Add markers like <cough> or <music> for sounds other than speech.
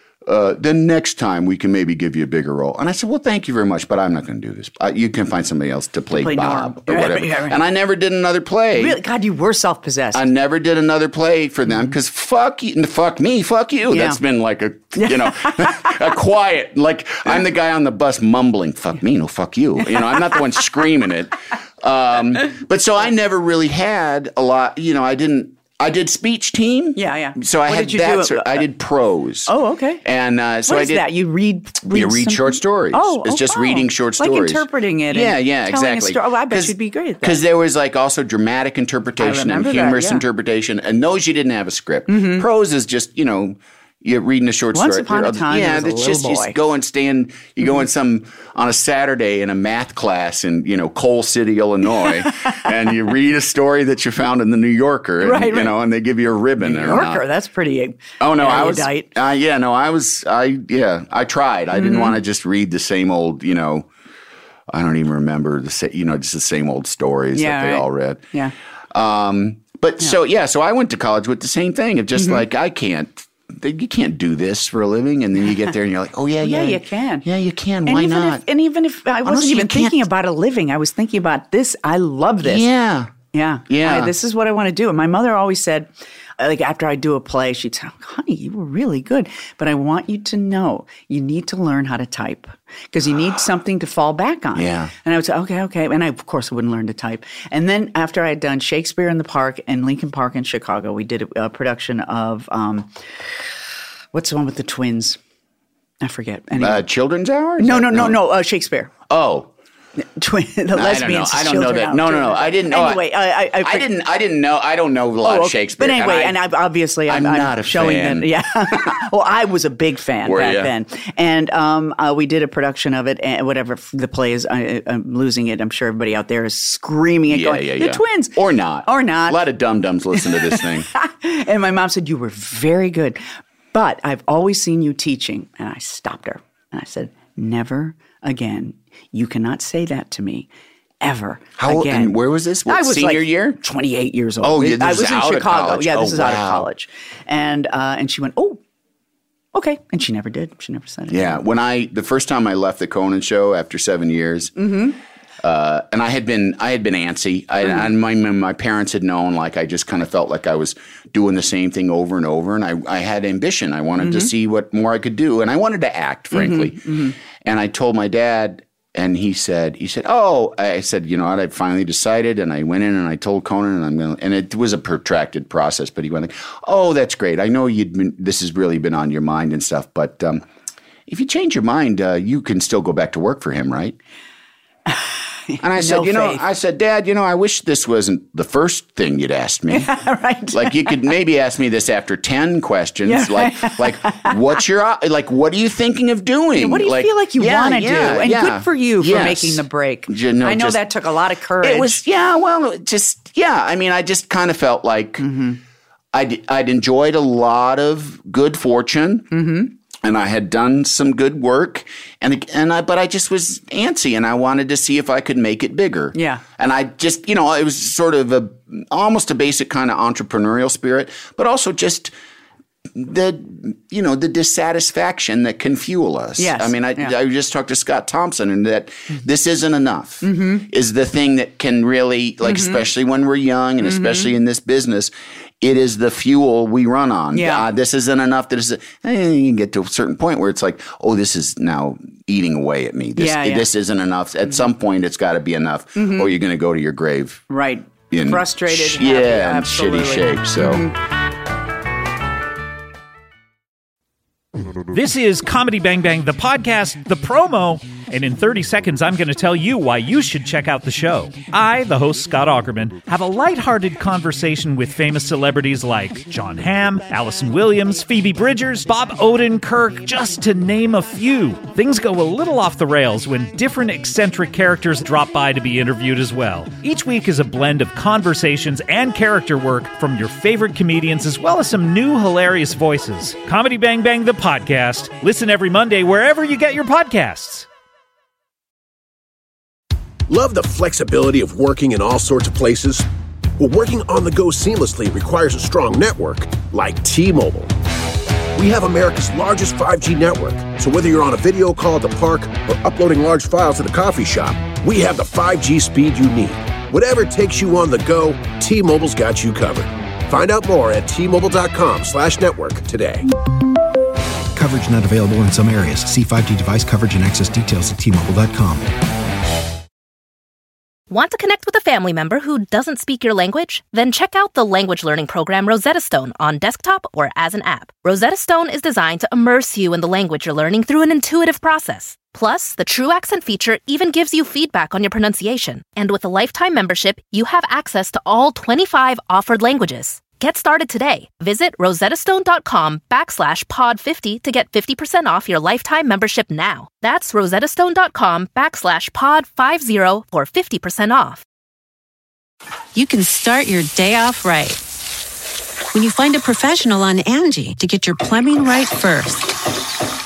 uh, then next time we can maybe give you a bigger role. And I said, well, thank you very much, but I'm not going to do this. Uh, you can find somebody else to play, play Norm. Bob or <laughs> Right, whatever. right, right. And I never did another play. Really? God, you were self possessed. I never did another play for them because fuck you, fuck me, fuck you. Mm-hmm. Yeah. That's been like a you know <laughs> a quiet like I'm the guy on the bus mumbling fuck me, no fuck you. You know I'm not the one screaming it. Um, but so I never really had a lot. You know I didn't. I did speech team. Yeah, yeah. So I What had did you that. do? sort- I did prose. Oh, okay. And uh, so what I is did that? You read, read you read some- short stories. Oh, it's oh, just wow. reading short Like stories, interpreting it and Yeah, yeah, telling a exactly. story. Oh, I bet you'd be great at that. Because there was like also dramatic interpretation and remember that, humorous yeah. Mm-hmm. interpretation, and those you didn't have a script. Prose is just you know. you're reading a short Once story. upon There are a other- time, there yeah, was a it's just little you boy. Mm-hmm. go and stand. You go in some on a Saturday in a math class in you know Coal City, <laughs> Illinois, and you read a story that you found in the New Yorker, and, Right, you right. know, and they give you a ribbon. or not. Yorker, that's pretty. Oh no, I was. erudite. Mm-hmm. Uh, yeah, no, I was. I yeah, I tried. I didn't want to just read the same old. You know, I don't even remember the sa- you know just the same old stories Yeah, that they right. all read. Yeah. Um, but so yeah, so I went to college with the same thing of Mm-hmm. just like I can't. they- You can't do this for a living, and then you get there and you're like, oh yeah, yeah, <laughs> Yeah, you can. Yeah, you can. And Why even not? If, and even if I Unless wasn't you even can't- thinking about a living, I was thinking about this. I love this. yeah, Yeah. Yeah. I- this is what I want to do. And my mother always said, uh, like after I do a play, she'd say, "Oh, honey, you were really good. But I want you to know you need to learn how to type because you <gasps> need something to fall back on. Yeah. And I would say, okay, okay. And I, of course, wouldn't learn to type. And then after I had done Shakespeare in the Park and Lincoln Park in Chicago, we did a, a production of um, what's the one with the twins? I forget. Anyway. uh, children's hour? Is no, that- no, no, no. Uh, Shakespeare <laughs> Oh, twin, the I don't know. lesbians. I don't know children that. out, No, no, no. children I out. didn't know. Anyway, uh, I, I, I, I didn't. I didn't know. I don't know a lot Oh, of okay. Shakespeare. But anyway, and, I. I, obviously I'm, I'm I'm not a showing fan. that. Yeah. <laughs> well, I was a big fan Were back ya? then, and um, uh, we did a production of it, and whatever f- the play is, I, I'm losing it. I'm sure everybody out there is screaming and yeah, going, yeah, "They're yeah. twins or not, or A not." lot of dum dums listen to this <laughs> thing. and my mom said, You were very good, but I've always seen you teaching. And I stopped her and I said, Never again. You cannot say that to me ever. How- again. and where was this? What, I was senior like year? 28 years old. Oh, yeah, I this was is in out of Chicago. college. Yeah, this Oh, is out of wow. college. And, uh, and she went, Oh, okay. And she never did. She never said it. Yeah, when I the first time I left the Conan show after seven years, uh, and I had been I had been antsy, I, and my my parents had known like I just kind of felt like I was doing the same thing over and over, and I I had ambition. I wanted to see what more I could do, and I wanted to act, frankly. And I told my dad. And he said, he said, oh, I said, you know what? I finally decided, and I went in and I told Conan, and I'm gonna, and it was a protracted process. But he went like, oh, that's great. I know you'd been, this has really been on your mind and stuff, but um, if you change your mind, uh, you can still go back to work for him, <laughs> right? And I said, you know, faith. I said, Dad, you know, I wish this wasn't the first thing you'd asked <laughs> me. right. like you could maybe ask me this after ten questions, like like what's your op- like what are you thinking of doing? What do you feel like you yeah, want to yeah, do? And yeah. good for you Yes. for making the break. J- no, I know just- that took a lot of courage. It was yeah, well, it just yeah. I mean, I just kind of felt like Mm-hmm. I'd I'd enjoyed a lot of good fortune, Mm-hmm. and I had done some good work, and and I but I just was antsy, and I wanted to see if I could make it bigger. Yeah. and I just you know it was sort of a almost a basic kind of entrepreneurial spirit, but also just. The you know the dissatisfaction that can fuel us. Yes. I mean, I, Yeah. I just talked to Scott Thompson, and that Mm-hmm. this isn't enough is the thing that can really, like, Mm-hmm. especially when we're young and especially in this business, it is the fuel we run on. Yeah. Uh, this isn't enough. This is, eh, you can get to a certain point where it's like, oh, this is now eating away at me. This, Yeah, Mm-hmm. yeah. this isn't enough. At some point, it's got to be enough, or you're going to go to your grave. right. In Frustrated. sh- happy, yeah, in absolutely. Mm-hmm. shitty shape. So, This is Comedy Bang Bang, the podcast, the promo, and in 30 seconds, I'm going to tell you why you should check out the show. I, the host Scott Augerman, have a lighthearted conversation with famous celebrities like John Hamm, Allison Williams, Phoebe Bridgers, Bob Odenkirk, just to name a few. Things go a little off the rails when different eccentric characters drop by to be interviewed as well. Each week is a blend of conversations and character work from your favorite comedians as well as some new hilarious voices. Comedy Bang Bang, the podcast. Listen every Monday wherever you get your podcasts. Love the flexibility of working in all sorts of places? Well, working on the go seamlessly requires a strong network like T Mobile. We have America's largest 5G network, so whether you're on a video call at the park or uploading large files at a coffee shop, we have the 5G speed you need. Whatever takes you on the go, T Mobile's got you covered. Find out more at T Mobile.com slash network today. Coverage not available in some areas. See 5G device coverage and access details at tmobile.com. Want to connect with a family member who doesn't speak your language? Then check out the language learning program Rosetta Stone on desktop or as an app. Rosetta Stone is designed to immerse you in the language you're learning through an intuitive process. Plus, the True Accent feature even gives you feedback on your pronunciation. And with a lifetime membership, you have access to all 25 offered languages. Get started today. Visit rosettastone.com backslash pod 50 to get 50% off your lifetime membership now. That's rosettastone.com backslash pod 50 for 50% off. You can start your day off right. When you find a professional on Angie to get your plumbing right first.